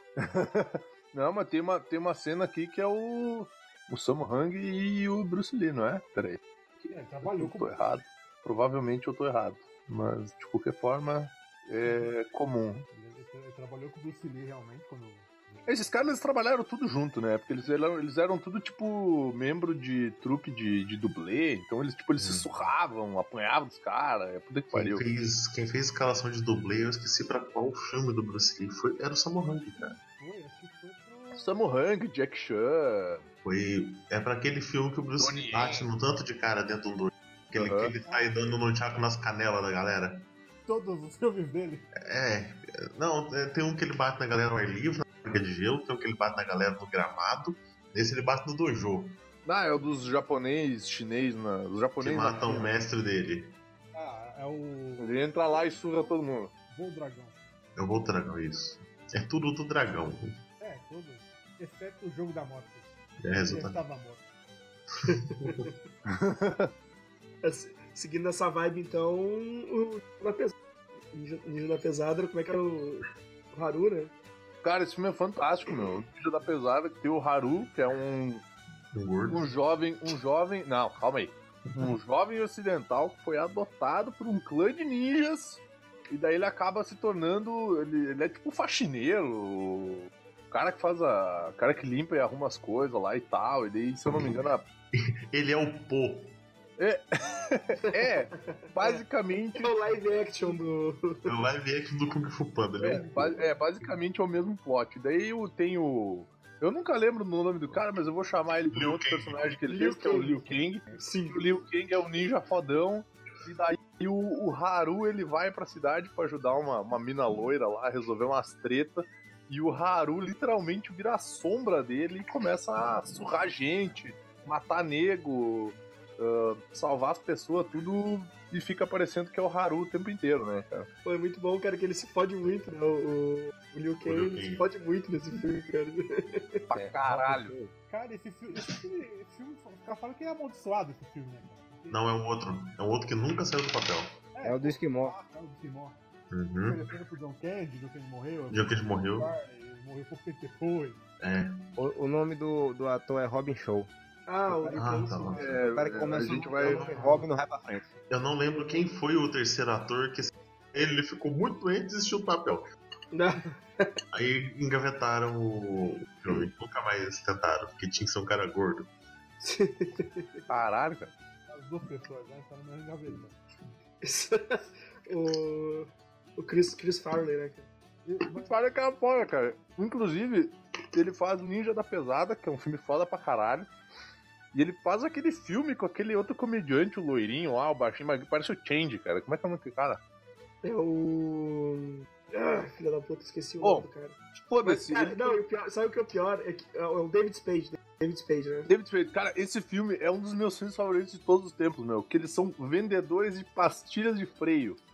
cara? Não, mas tem uma, tem uma cena aqui que é o. O Samu Hung e o Bruce Lee, não é? Peraí. É, ele trabalhou Eu com tô errado. Provavelmente eu tô errado. Mas, de qualquer forma, é comum. Ele, ele- ele trabalhou com o Bruce Lee realmente quando Esses caras eles trabalharam tudo junto, né? Porque eles eram, eles eram tudo tipo membro de trupe de, de dublê, então eles tipo eles se Hum. surravam, apanhavam dos caras, é puta que Quem pariu. fez, quem fez escalação de dublê, eu esqueci pra qual filme do Bruce Lee foi. Era o Hung, cara. Foi, acho que Sammo Hung, Jack Chan, Foi. É pra aquele filme que o Bruce Lee bate no tanto de cara dentro do. Aquele Aham. que ele sai dando no tchaco nas canelas da galera. Todos os filmes dele. É. Não, é, tem um que ele bate na galera no ar livre, na fábrica de gelo, tem um que ele bate na galera no gramado. Esse ele bate no dojo, Ah, é o dos japonês, chinês, na, os que japoneses. mata o mestre dele. Ah, é o. Ele entra lá e surra todo mundo. Voo Dragão. Eu vou dragão isso. É tudo do dragão. É, todos. Exceto o jogo da morte. É estava morto. É, se- Seguindo essa vibe, então, o da pesada. Ninja, da Pesada, como é que era o, o Haru, né? Cara, esse filme é fantástico, meu. O Ninja da Pesada, que tem o Haru, que é um, Um um jovem. Um jovem. Não, calma aí. Um jovem ocidental que foi adotado por um clã de ninjas. E daí ele acaba se tornando. Ele, ele é tipo um faxineiro. O cara que faz a. O cara que limpa e arruma as coisas lá e tal. E daí, se eu não me engano, a- Ele é o Po. é basicamente. É o live action do. É o live action do Kung Fu Panda. Ele é É, ba- é, basicamente é o mesmo plot. Daí eu tenho. Eu nunca lembro do nome do cara, mas eu vou chamar ele por Liu outro Kang. personagem que ele Liu fez, que é o. Liu Kang. Sim. O Liu Kang é o ninja fodão. E daí o, o Haru ele vai pra cidade pra ajudar uma, uma mina loira lá, resolver umas treta. E o Haru literalmente vira a sombra dele e começa a surrar gente, matar nego, ah, salvar as pessoas, tudo. E fica parecendo que é o Haru o tempo inteiro, né, cara? Foi muito bom, cara, que ele se fode muito, né? O, o, o Liu Kang, ele se fode muito nesse filme, cara. Pra caralho. Cara, esse filme. Esse filme, esse filme os caras falam que é amaldiçoado esse filme, né, cara? Não, é um outro. É um outro que nunca saiu do papel. É o do Esquimó. Ah, é o do Esquimó. Uhum. Oferecendo pro John Candy, John Candy morreu. John Candy morreu. Ele morreu pouco tempo depois. É. O, o nome do, do ator é Robin Show. Ah, o Ah, tá. É, O cara que a começa gente no- vai. no Robin não vai pra frente. Eu não lembro quem foi o terceiro ator que ele ficou muito doente e desistiu do papel. Não, Aí engavetaram o filme. Nunca mais tentaram, porque tinha que ser um cara gordo. Caralho, cara. As duas pessoas, né? Tá no mesmo gaveta. o. O Chris, Chris Farley, né? O cara que é foda, cara. Inclusive, ele faz o Ninja da Pesada, que é um filme foda pra caralho. E ele faz aquele filme com aquele outro comediante, o loirinho lá, o baixinho, mas parece o Change, cara. Como é que é o nome desse cara? É o. Ah, filha da puta, esqueci o Bom, nome do cara. Foda-se. ele- não, o pior, sabe o que é o pior? É, que, é o David Spade, né? David Spade, né? David Spade, cara, esse filme é um dos meus filmes favoritos de todos os tempos, meu. Que eles são vendedores de pastilhas de freio.